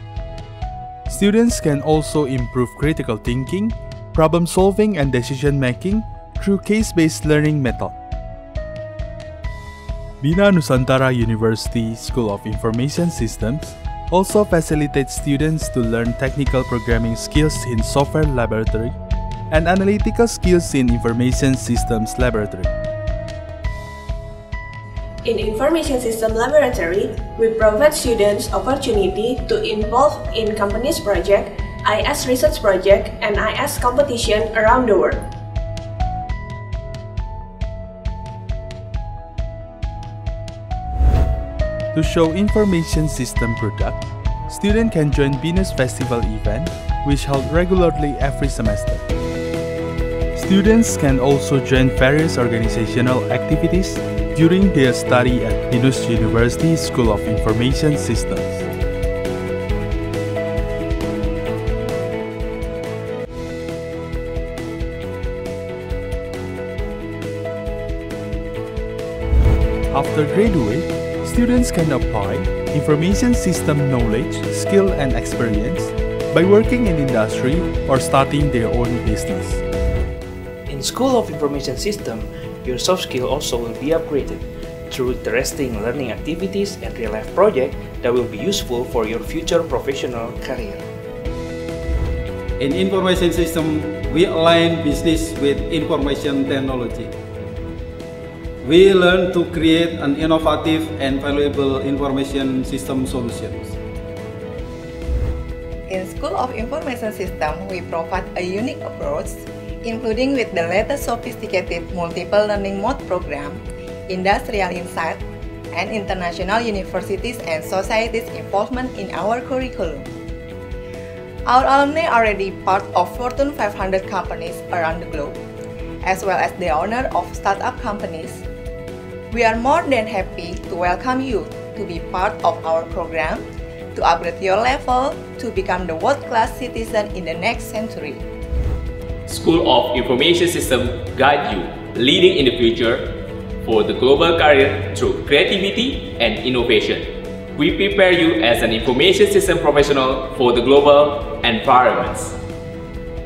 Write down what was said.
Students can also improve critical thinking, problem solving, and decision making through case-based learning method. Bina Nusantara University School of Information Systems also facilitates students to learn technical programming skills in software laboratory and analytical skills in information systems laboratory. In Information System Laboratory, we provide students opportunity to involve in companies project, IS research project, and IS competition around the world. To show information system product, student can join BINUS Festival event, which held regularly every semester. Students can also join various organizational activities during their study at BINUS University School of Information Systems. After graduate, students can apply information system knowledge, skill and experience by working in industry or starting their own business. In School of Information System, your soft skill also will be upgraded through interesting learning activities and real-life projects that will be useful for your future professional career. In information system, we align business with information technology. We learn to create an innovative and valuable information system solutions. In School of Information System, we provide a unique approach, including with the latest sophisticated multiple learning mode program, industrial insight, and international universities and societies' involvement in our curriculum. Our alumni are already part of Fortune 500 companies around the globe, as well as the owner of startup companies. We are more than happy to welcome you to be part of our program to upgrade your level to become the world-class citizen in the next century. School of Information System guide you leading in the future for the global career through creativity and innovation. We prepare you as an information system professional for the global environments.